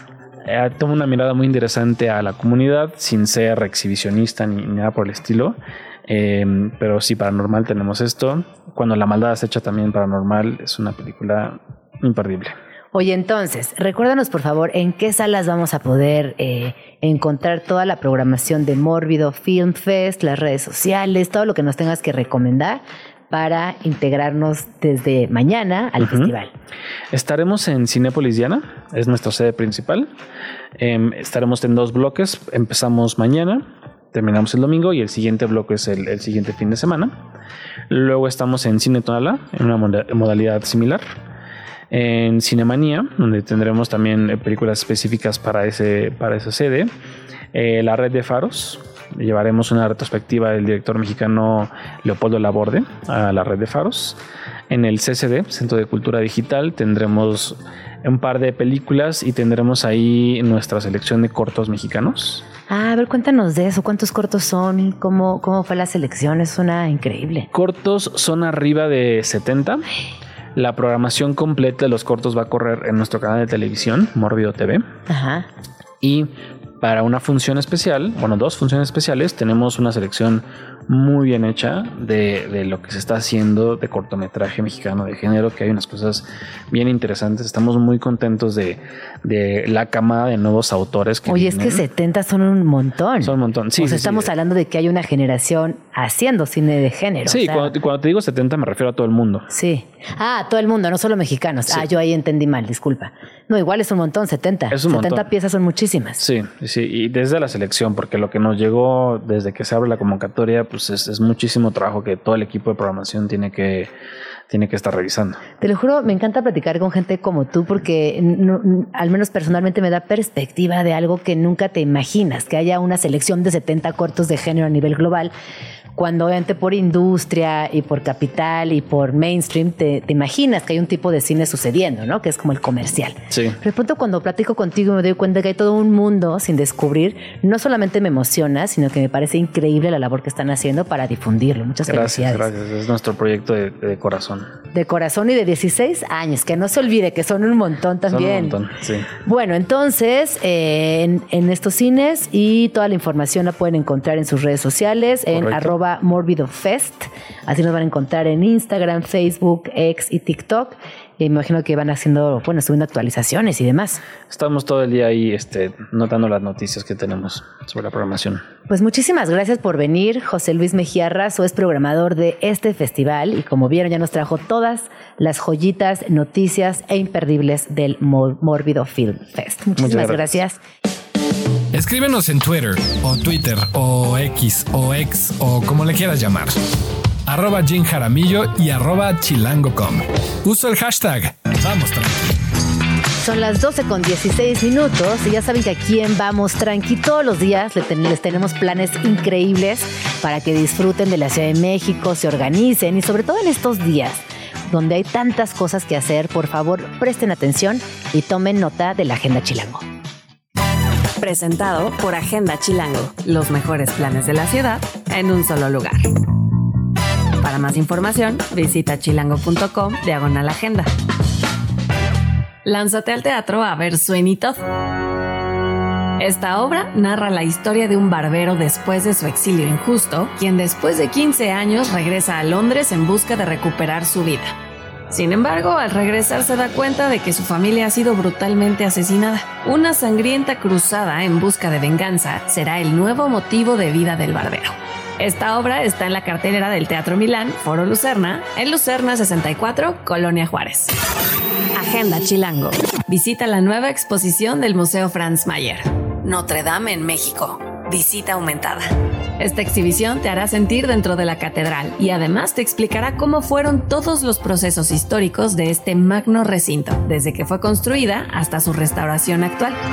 eh, toma una mirada muy interesante a la comunidad sin ser exhibicionista ni, ni nada por el estilo. Eh, pero sí, paranormal tenemos esto. Cuando la maldad es hecha también paranormal, es una película imperdible. Oye, entonces, recuérdanos por favor en qué salas vamos a poder eh, encontrar toda la programación de Mórbido Film Fest, las redes sociales, todo lo que nos tengas que recomendar para integrarnos desde mañana al festival? Estaremos en Cinépolis Diana, es nuestra sede principal. Em, estaremos en dos bloques. Empezamos mañana, terminamos el domingo y el siguiente bloque es el, el siguiente fin de semana. Luego estamos en Cine Tonalá, en una moda- modalidad similar. En Cinemanía, donde tendremos también eh, películas específicas para, ese, para esa sede. Eh, la red de faros. Llevaremos una retrospectiva del director mexicano Leopoldo Laborde a la red de faros. En el CCD, Centro de Cultura Digital, tendremos un par de películas y tendremos ahí nuestra selección de cortos mexicanos. Ah, a ver, cuéntanos de eso. ¿Cuántos cortos son? ¿Cómo, cómo fue la selección? Es una increíble. Cortos son arriba de 70. La programación completa de los cortos va a correr en nuestro canal de televisión, Mórbido TV. Ajá. Y para una función especial, bueno, dos funciones especiales, tenemos una selección muy bien hecha de, de lo que se está haciendo de cortometraje mexicano de género, que hay unas cosas bien interesantes. Estamos muy contentos de, de la camada de nuevos autores que Oye, es que vienen. 70 son un montón. Son un montón. Sí, o sea, sí, sí. estamos hablando de que hay una generación haciendo cine de género. Sí, o sea, cuando, cuando te digo 70 me refiero a todo el mundo. Sí. Ah, todo el mundo, no solo mexicanos. Ah, yo ahí entendí mal, disculpa. No, igual es un montón, 70. Es un 70 montón. piezas son muchísimas. Sí, sí, y desde la selección, porque lo que nos llegó desde que se abre la convocatoria, pues es, muchísimo trabajo que todo el equipo de programación tiene que, tiene que estar revisando. Te lo juro, me encanta platicar con gente como tú porque al menos personalmente me da perspectiva de algo que nunca te imaginas, que haya una selección de 70 cortos de género a nivel global. Cuando obviamente por industria y por capital y por mainstream te, te imaginas que hay un tipo de cine sucediendo, ¿no? Que es como el comercial. Sí. Pero de pronto cuando platico contigo me doy cuenta que hay todo un mundo sin descubrir. No solamente me emociona, sino que me parece increíble la labor que están haciendo para difundirlo. Muchas Gracias, gracias. Es nuestro proyecto de, de corazón. De corazón y de 16 años, que no se olvide que son un montón Son también. un montón, sí. Bueno, entonces eh, en, en estos cines y toda la información la pueden encontrar en sus redes sociales, en Correcto. Arroba morbidofest. Así nos van a encontrar en Instagram, Facebook, X y TikTok. Y me imagino que van haciendo, bueno, subiendo actualizaciones y demás. Estamos todo el día ahí este, notando las noticias que tenemos sobre la programación. Pues muchísimas gracias por venir. José Luis Mejía Razo es programador de este festival y como vieron ya nos trajo todas las joyitas, noticias e imperdibles del Mórbido Film Fest. Muchísimas Muchas gracias. Escríbenos en Twitter o Twitter o X o X o como le quieras llamar. Arroba Jim Jaramillo y arroba chilango.com. Uso el hashtag. Vamos, tranqui. Son las 12 con 16 minutos y ya saben que aquí en Vamos Tranqui todos los días les tenemos planes increíbles para que disfruten de la Ciudad de México, se organicen y sobre todo en estos días donde hay tantas cosas que hacer, por favor presten atención y tomen nota de la Agenda Chilango. Presentado por Agenda Chilango, los mejores planes de la ciudad en un solo lugar. Para más información, visita chilango.com diagonal agenda. Lánzate al teatro a ver Suenito. Esta obra narra la historia de un barbero después de su exilio injusto, quien después de 15 años regresa a Londres en busca de recuperar su vida. Sin embargo, al regresar se da cuenta de que su familia ha sido brutalmente asesinada. Una sangrienta cruzada en busca de venganza será el nuevo motivo de vida del barbero. Esta obra está en la cartelera del Teatro Milán, Foro Lucerna, en Lucerna 64, Colonia Juárez. Agenda Chilango. Visita la nueva exposición del Museo Franz Mayer. Notre Dame en México. Visita aumentada. Esta exhibición te hará sentir dentro de la catedral y además te explicará cómo fueron todos los procesos históricos de este magno recinto, desde que fue construida hasta su restauración actual.